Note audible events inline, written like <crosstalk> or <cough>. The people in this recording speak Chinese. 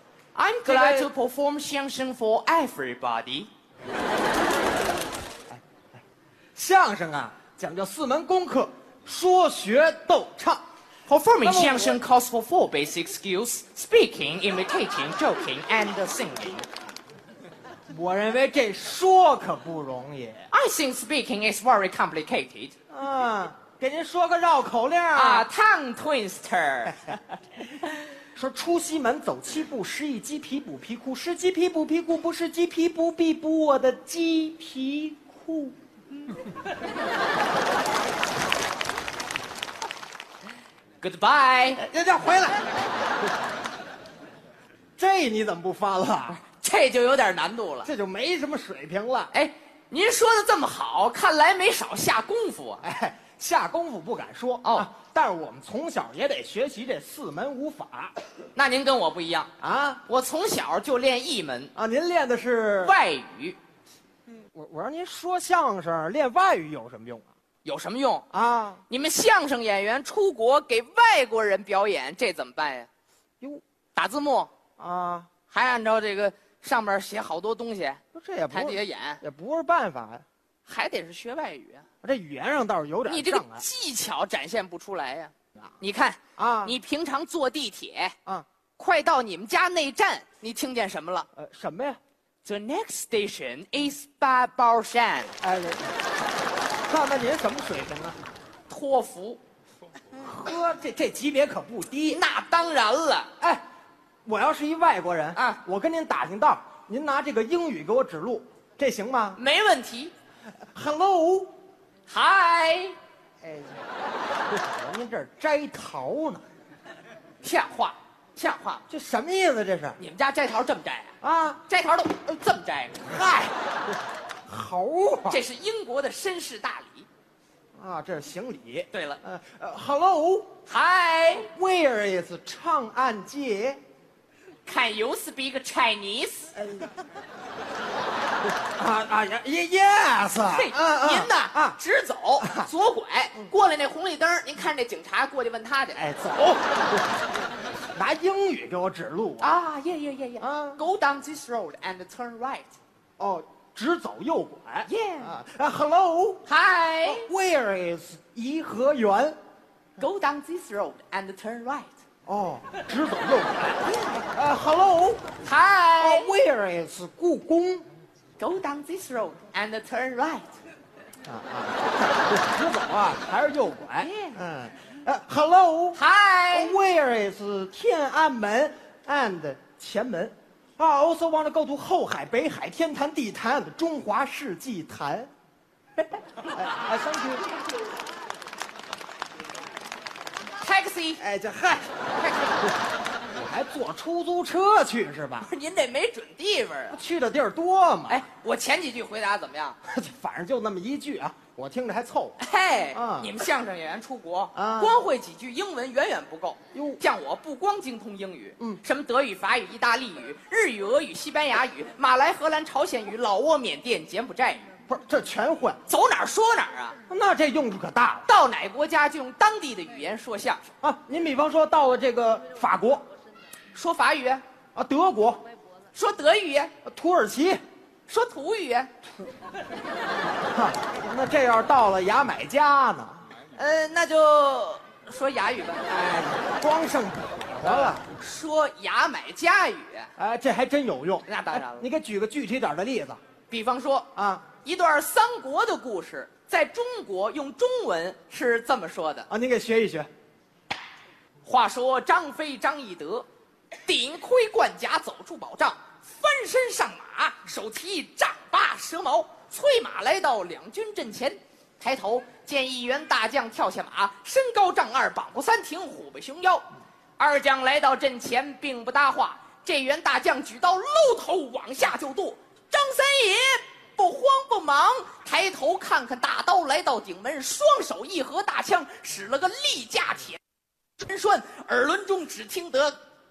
I'm 这 glad 位 to perform 相声 for everybody. 相声啊，讲究四门功课：说、学、逗、唱。 Performing 那么我相声 calls for four basic skills: speaking, imitating, joking, and singing. 我认为这说可不容易 I think speaking is very complicated. 啊，给您说个绕口令啊、啊， tongue <laughs> twister. 说出西门走七步，十一鸡皮补皮裤，十鸡皮补皮裤，不是鸡皮不必补我的鸡皮裤。 Goodbye. <laughs> 哎要要回来， <laughs> 这你怎么不翻了？这就有点难度了。 <laughs> 这就没什么水平了。哎，您说的这么好，看来没少下功夫啊。哎，下功夫不敢说哦啊，但是我们从小也得学习这四门五法那您跟我不一样，啊我从小就练一门啊！您练的是外语，我我让您说相声，练外语有什么用有什么用？啊？啊，你们相声演员出国给外国人表演，这怎么办呀？哟打字幕，啊，还按照这个上面写好多东西，那这也啊不台底下是演，也不是办法呀。还得是学外语啊。这语言上倒是有点你这个障碍技巧展现不出来呀、你看，啊。你平常坐地铁，啊，快到你们家内站，你听见什么了呃，什么呀？ ？The next station is 八宝山。哎，这那那您什么水平啊？托福，呵，这这级别可不低。那当然了。哎，我要是一外国人啊，我跟您打听道，您拿这个英语给我指路，这行吗没问题。 ？Hello，嗨，哎，您这儿摘桃呢？像话，像话吗？这什么意思？这是你们家摘桃这么摘啊？啊？摘桃都呃这么摘，嗨，猴啊！这是英国的绅士大礼。啊，这是行礼。对了，呃呃，Hello，Where 嗨 is 长安街？ ，Can you speak Chinese？啊啊呀，Yes，嘿，啊您呐，啊，嗯直走，左拐，过来那红绿灯儿，您看这警察过去问他去。哎，走，拿英语给我指路啊！啊，耶耶耶耶啊，Go down this road and turn right。哦，直走右拐。 Yeah 啊啊，Hello，Where 嗨哦 is 颐和园？ ，Go down this road and turn right。哦，直走右拐。啊，Hello，嗨哦，Where is 故宫？ Go down this road and turn right。哦直走啊，还是右拐 Yeah？嗯，呃，Hello。嗨哦 Where is 天安门 and 前门？I 啊 also want to go to 后海、北海、天坛、地坛 and 中华世纪坛。哎哎，thank you。 ，taxi。 <laughs> 哎，这嗨，我还坐出租车去是吧？您这没准地方啊！去的地儿多嘛。哎，我前几句回答怎么样？ <laughs> 反正就那么一句啊，我听着还凑合。嘿啊，你们相声演员出国，啊光会几句英文远远不够哟。像我不光精通英语，嗯什么德语、法语、意大利语、日语、俄语、西班牙语、马来、荷兰、朝鲜语、老挝、缅甸、柬埔寨语，不是，这全会，走哪儿说哪儿啊！那这用处可大了到哪国家就用当地的语言说相声，啊！您比方说到了这个法国说法语，啊、德国、说德语，啊土耳其，说土语，啊哈，那这要是到了牙买加呢？呃，那就说雅语吧。哎，光剩补了。说牙买加语，啊哎，这还真有用。那当然了哎你给举个具体点的例子比方说啊一段三国的故事，在中国用中文是这么说的：啊！您给学一学。话说张飞张翼德，顶盔贯甲走出宝帐，翻身上马，手提丈八蛇矛，催马来到两军阵前。抬头见一员大将跳下马，身高丈二，膀骨三挺，虎背熊腰。二将来到阵前，并不搭话。这员大将举刀搂头往下就剁。张三爷不慌不忙，抬头看看大刀来到顶门，双手一合大枪，使了个力架铁陈栓，耳轮中只听得